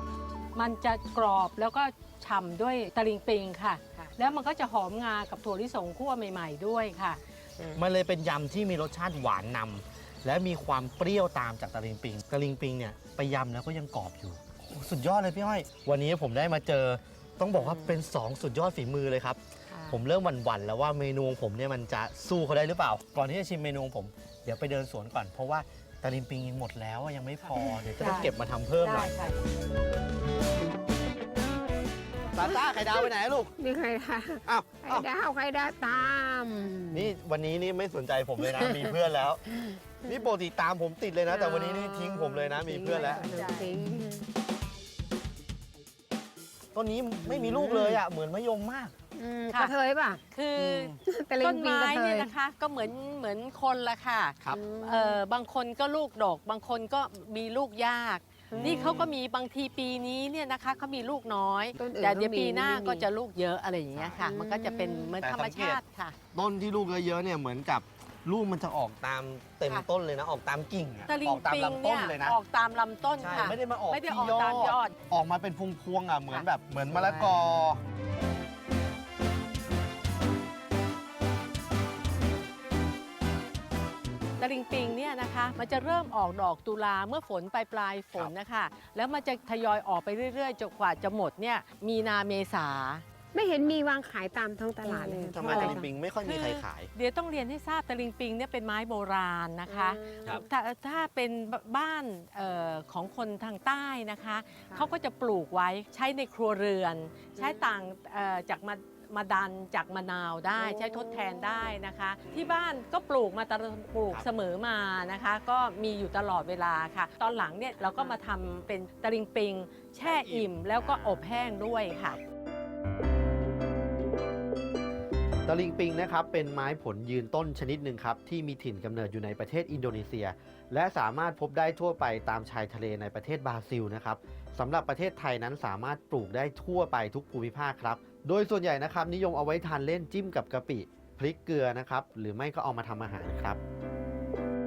มมันจะกรอบแล้วก็ฉ่ำด้วยตะลิงปิงค่ะ ค่ะ แล้วมันก็จะหอมงากับถั่วลิสงคั่วใหม่ ๆ ด้วยค่ะ มันเลยเป็นยำที่มีรสชาติหวานนำและมีความเปรี้ยวตามจากตะลิงปิงตะลิงปิงเนี่ยไปยำแล้วก็ยังกรอบอยู่โอ้สุดยอดเลยพี่อ้อย วันนี้ผมได้มาเจอต้องบอกว่าเป็น 2 สุดยอดฝีมือเลยครับค่ะผมเริ่มหวั่นๆแล้วว่าเมนูของผมเนี่ยมันจะสู้เขาได้หรือเปล่า ก่อนที่จะชิมเมนูของผม เดี๋ยวไปเดินสวนก่อน เพราะว่า ตะลิงปิงยังหมดแล้วอะยังไม่พอเดี๋ยวจะต้องได้เก็บมาทำเพิ่มหได้น่อยค่ะตาต้าไข่ดาวไปไหนลูกนี่ใครดาอ้าวใครอ้าวดาวใครดาวตามนี่วันนี้นี่ไม่สนใจผมเลยนะ มีเพื่อนแล้ว นี่ปกติตามผมติดเลยนะ แต่วันนี้นี่ทิ้งผมเลยนะ มีเพื่อนแล้วทิ้งต้นนี้ไม่มีลูกเลยอะเหมือนมะยมมาก อืมค่ะกระเทยป่ะคืออตะลิต้งนปิงไม้กระเทเนี่ยยนะคะก็เหมือนเหมือนคนละค่ะครับเออบางคนก็ลูกดก บางคนก็มีลูกยากนี่เขาก็มีบางทีปีนี้เนี่ยนะคะเขามีลูกน้อย ต้นอื่นแต่เดี๋ยวก็มีปีหน้าไม่มีก็จะลูกเยอะอะไรอย่างเงี้ยค่ะอืมมันก็จะเป็นเหมือนแต่ธรรมสังเกต ชาติค่ะ ต้นที่ลูกเยอะๆเนี่ยเหมือนกับลูกมันจะออกตามเต็มค่ะต้นเลยนะ ออกตามกิ่งอะตะลิองอกตามปิงลำต้เนี่นยเลยนะออกตามลำต้นใช่ค่ะ ไม่ได้มาออกไม่ได้ที่ออกตามยอด ออกมาเป็นพวงๆอะเหมือนแบบเหมือนมะละกอ ตะลิงปิงเนี่ยนะคะมันจะเริ่มออกดอกตุลาเมื่อฝนปลายปลายๆฝนนะคะ แล้วมันจะทยอยออกไปเรื่อยๆจนกว่าจะหมดเนี่ยมีนาเมษาไม่เห็นมีวางขายตามท้องตลาดเลยทำไมเพราะตะอะรลิงปิงไม่ค่อยมีใครขาย เดี๋ยวต้องเรียนให้ทราบตะลิงปิงเนี่ยเป็นไม้โบราณนะคะครับถ้าถ้าเป็นบ้านเออของคนทางใต้นะคะ เขาก็จะปลูกไว้ใช้ในครัวเรือน ใช้ต่างเอ่อจากมา มาดันจากมะนาวได้ใช้ทดแทนได้นะคะ ที่บ้านก็ปลูกมาตลอดปลูกครับเสมอมานะคะ ก็มีอยู่ตลอดเวลาค่ะ ตอนหลังเนี่ยเราก็มาทำเป็นตะลิงปิง แช่อิ่มแล้วก็อบแห้งด้วยค่ะ ตะลิงปิงนะครับเป็นไม้ผลยืนต้นชนิดหนึ่งครับ ที่มีถิ่นกำเนิดอยู่ในประเทศอินโดนีเซีย และสามารถพบได้ทั่วไปตามชายทะเลในประเทศบราซิลนะครับสำหรับประเทศไทยนั้นสามารถปลูกได้ทั่วไปทุกภูมิภาคครับ โดยส่วนใหญ่นะครับนิยมเอาไว้ทานเล่นจิ้มกับกะปิพริกเกลือนะครับ หรือไม่ก็เอามาทำอาหารครับ